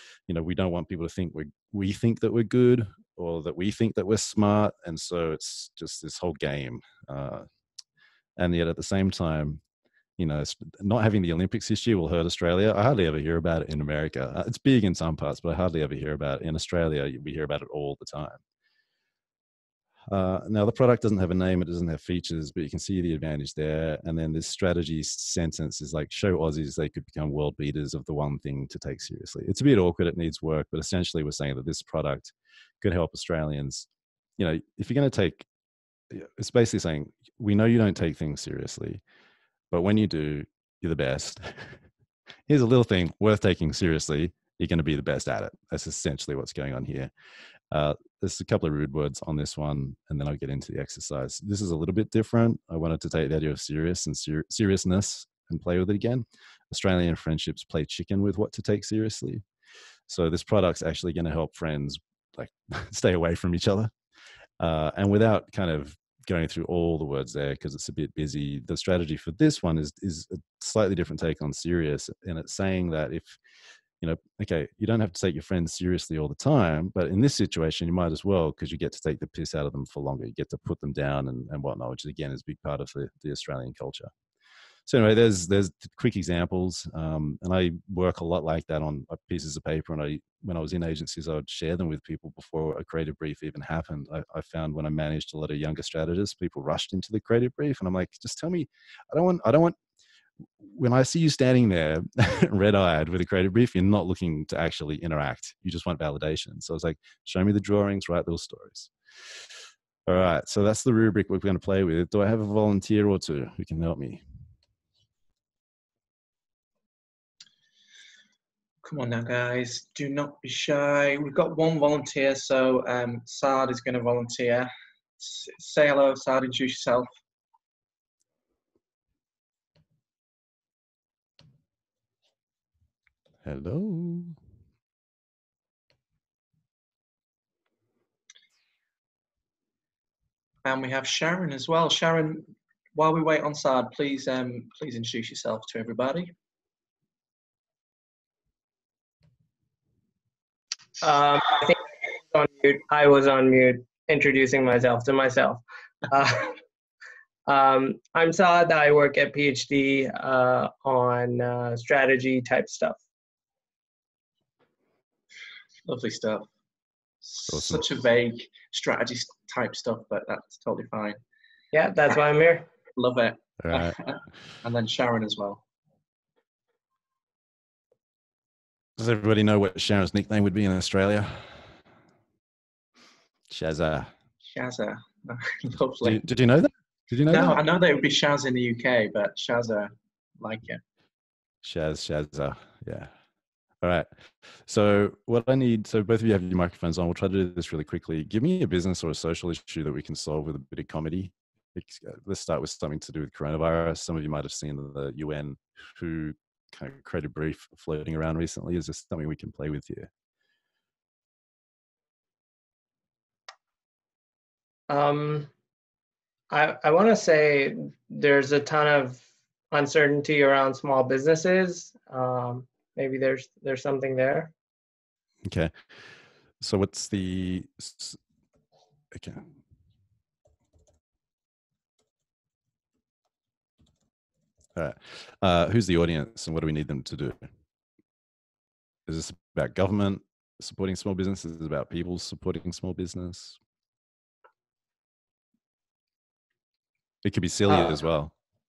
you know we don't want people to think we we think that we're good or that we think that we're smart and so it's just this whole game uh, and yet at the same time you know not having the olympics this year will hurt australia i hardly ever hear about it in america uh, it's big in some parts but i hardly ever hear about it in australia we hear about it all the time uh, now the product doesn't have a name, it doesn't have features, but you can see the advantage there. And then this strategy sentence is like show Aussies they could become world beaters of the one thing to take seriously. It's a bit awkward, it needs work, but essentially we're saying that this product could help Australians. You know, if you're going to take, it's basically saying we know you don't take things seriously, but when you do, you're the best. Here's a little thing worth taking seriously. You're going to be the best at it. That's essentially what's going on here. Uh, there's a couple of rude words on this one, and then I'll get into the exercise. This is a little bit different. I wanted to take the idea of serious and ser- seriousness and play with it again. Australian friendships play chicken with what to take seriously. So this product's actually going to help friends like stay away from each other, uh, and without kind of going through all the words there because it's a bit busy. The strategy for this one is is a slightly different take on serious, and it's saying that if you know, okay, you don't have to take your friends seriously all the time, but in this situation, you might as well because you get to take the piss out of them for longer. You get to put them down and, and whatnot, which again is a big part of the, the Australian culture. So anyway, there's there's quick examples, um, and I work a lot like that on uh, pieces of paper. And I, when I was in agencies, I would share them with people before a creative brief even happened. I, I found when I managed a lot of younger strategists, people rushed into the creative brief, and I'm like, just tell me, I don't want I don't want when I see you standing there, red eyed with a creative brief, you're not looking to actually interact. You just want validation. So I was like, show me the drawings, write those stories. All right. So that's the rubric we're going to play with. Do I have a volunteer or two who can help me? Come on now, guys. Do not be shy. We've got one volunteer, so um, Saad is going to volunteer. S- say hello, Saad. Introduce yourself. Hello. And we have Sharon as well. Sharon, while we wait on Saad, please um, please introduce yourself to everybody. Um, I think I was on mute. I was on mute introducing myself to myself. Uh, um, I'm Saad. I work at PhD uh, on uh, strategy type stuff. Lovely stuff. Awesome. Such a vague strategy type stuff, but that's totally fine. Yeah, that's why I'm here. Love it. All right. and then Sharon as well. Does everybody know what Sharon's nickname would be in Australia? Shazza. Shazza. Did Lovely. you, did you know that? Did you know No, that? I know that it would be Shaz in the UK, but Shazza, like it. Shaz, Shazza. Yeah. All right. So what I need, so both of you have your microphones on. We'll try to do this really quickly. Give me a business or a social issue that we can solve with a bit of comedy. Uh, Let's start with something to do with coronavirus. Some of you might have seen the UN who kind of created brief floating around recently. Is this something we can play with here? Um, I I want to say there's a ton of uncertainty around small businesses. Um, maybe there's there's something there. Okay. So what's the okay? All right. Uh, who's the audience, and what do we need them to do? Is this about government supporting small businesses? Is it about people supporting small business? It could be silly Uh, as well.